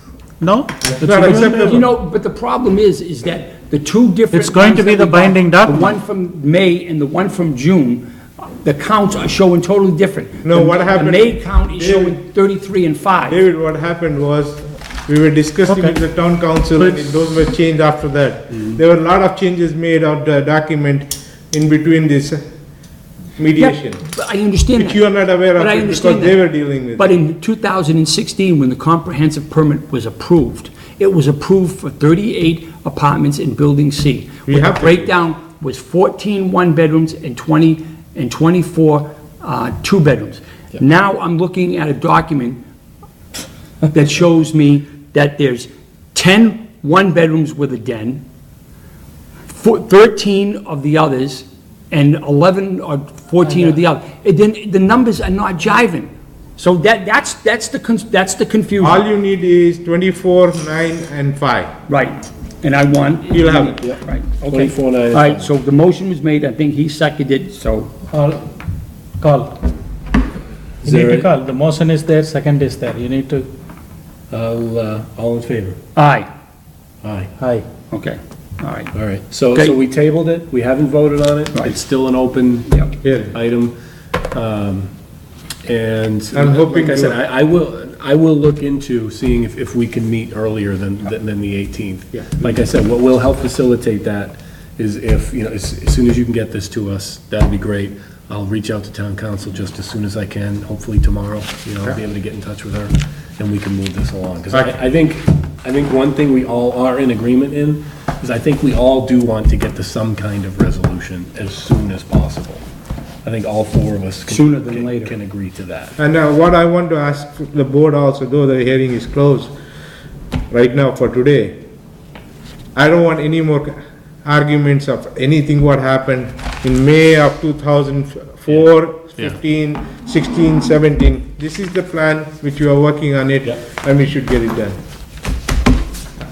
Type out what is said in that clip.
No? it's not a- acceptable. You know, but the problem is, is that the two different. It's going to ones be the that we got, binding document. The one from May and the one from June, the counts are showing totally different. No, The- what happened- The May count is David- showing 33 and 5. David, what happened was, we were discussing with the town council, and those were changed after that. There were a lot of changes made of the document in between this Yeah, mediation. but I understand that. Which you are not aware of But I it understand because they that. were dealing with But in 2016, when the comprehensive permit was approved, it was approved for 38 apartments in Building C. We What have The to- breakdown was 14 one-bedrooms and 20, and 24 uh, two-bedrooms. Now I'm looking at a document that shows me that there's 10 one-bedrooms with a den, four- 13 of the others, and 11 or 14 of the other. It didn't, the numbers are not jiving. So that, that's, that's the, cons- that's the All confusion. you need is twenty-four, nine, and five. Right, and I want. You'll have it. Right, okay. 24 and I- All right, so the motion was made, I think he seconded it, so. Call, call. You need to call, the motion is there, second is there, you need to, I'll, uh, all in favor? Aye, Aye. aye. okay, all right. All right, so, Okay. so we tabled it, we haven't voted on it, Right. it's still an open Yep. Hearing. item. Um, And. I'm hoping Like I said, to- I, I will, I will look into seeing if, if we can meet earlier than, than than the 18th. Yeah. Like I said, what will help facilitate that is if, you know, as, as soon as you can get this to us, that'd be great. I'll reach out to town council just as soon as I can, hopefully tomorrow, you know, I'll be able to get in touch with her, and we can move this along. Because I, I think, I think one thing we all are in agreement in is I think we all do want to get to some kind of resolution as soon as possible. I think all four of us. can- Sooner than can- later. Can agree to that. And uh, what I want to ask the board also, though the hearing is closed right now for today, I don't want any more arguments of anything what happened in May of 2004, Yeah. 15, 16, 17. This is the plan which you are working on it, Yeah. and we should get it done.